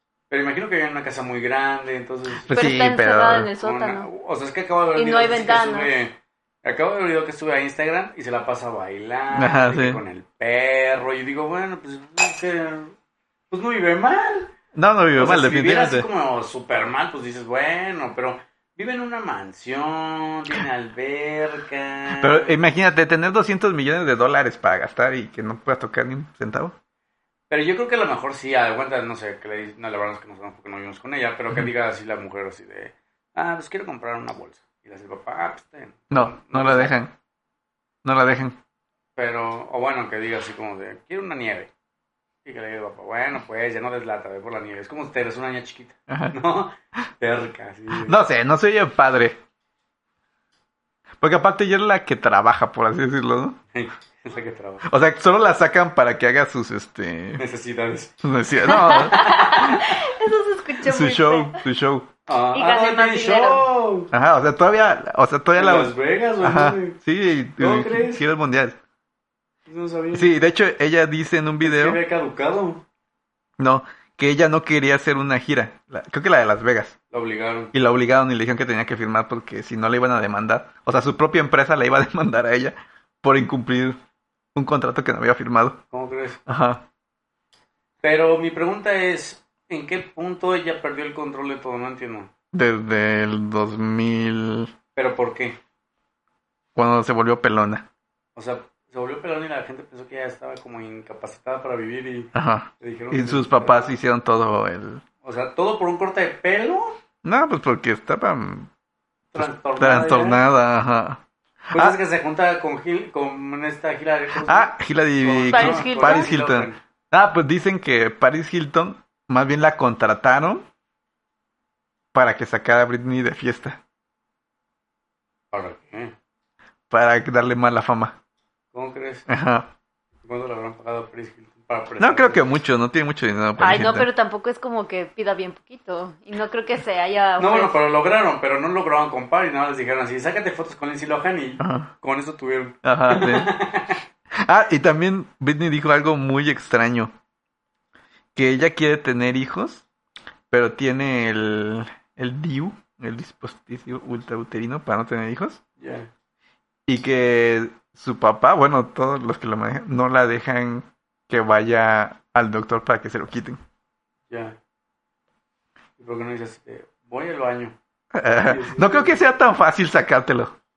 pero imagino que vive en una casa muy grande, entonces... Pues pero sí, está pero- encerrada en el Una- sótano. o sea, es que acabo de ver Y un no hay video que ventanas. sube- acabo de ver un video que sube a Instagram y se la pasa bailando Ajá, y que sí. con el perro. Y digo, bueno, pues, es que- pues no vive mal. No, no vive O sea, mal, si viviera así definitivamente. como super mal, pues dices, bueno, pero vive en una mansión, tiene alberca. eh, Pero imagínate, tener 200 millones de dólares para gastar y que no puedas tocar ni un centavo. Pero yo creo que a lo mejor sí, aguanta, no sé, que le dice, no, la verdad es que no sabemos porque no vivimos con ella, pero que diga así la mujer así de, ah, pues quiero comprar una bolsa. Y le dice el papá, ah, pues ten. No, no la dejan. No la dejan. Pero, o bueno, que diga así como de, quiero una nieve. Y que le diga el papá, bueno, pues ya no deslata, ve por la nieve. Es como usted, eres una niña chiquita, Ajá. ¿no? Terca, así. No sé, no soy yo padre. Porque aparte ella es la que trabaja, por así decirlo, ¿no? es la que trabaja. O sea, solo la sacan para que haga sus, este... Necesidades. sus necesidades. No, Eso se escuchó su muy show, feo. su show. Ah, Y gane ah, más Baby dinero. Show. Ajá, o sea, todavía, o sea, todavía En la... Las Vegas, güey. Ajá, ¿no? sí, y- ¿No y- crees? sí, era el mundial. No sabía. Sí, de hecho, ella dice en un Que video, había caducado. no, que ella no quería hacer una gira, la- creo que la de Las Vegas, La obligaron. y la obligaron y le dijeron que tenía que firmar porque si no la iban a demandar, o sea, su propia empresa la iba a demandar a ella por incumplir un contrato que no había firmado. ¿Cómo crees? Ajá. Pero mi pregunta es, ¿en qué punto ella perdió el control de todo? No entiendo. Desde el 2000, ¿Pero por qué? cuando se volvió pelona. O sea, se volvió pelón y la gente pensó que ya estaba como incapacitada para vivir y Ajá. le dijeron... Y que- sus papás hicieron todo el... O sea, todo por un corte de pelo No, pues porque estaban trastornada. trastornada, ajá. ya. Pues Ah. es que se junta con Gil, con esta Hillary. ¿cómo se llama? Ah, Hillary Con- Paris con- Hilton. Paris Hilton. Ah, pues dicen que Paris Hilton más bien la contrataron para que sacara a Britney de fiesta, ¿Para qué? para darle mala fama. ¿Cómo crees? Ajá. ¿Cuánto le habrán pagado a Paris Hilton? Para No presentarse? creo que mucho, no tiene mucho dinero. Paris Ay, no, Hilton. pero tampoco es como que pida bien poquito. Y no creo que se haya... No, bueno, ofrecido. pero lograron, pero no lograron con Paris. Nada más les dijeron así, sácate fotos con Lindsay Lohan y Ajá, con eso tuvieron... ajá, sí. Ah, y también Britney dijo algo muy extraño, que ella quiere tener hijos, pero tiene el, el DIU, el dispositivo ultrauterino para no tener hijos. Ya. Y que su papá, bueno, todos los que lo manejan, no la dejan que vaya al doctor para que se lo quiten. Ya. ¿Y por qué no dices, eh, voy al baño? No creo que sea tan fácil sacártelo.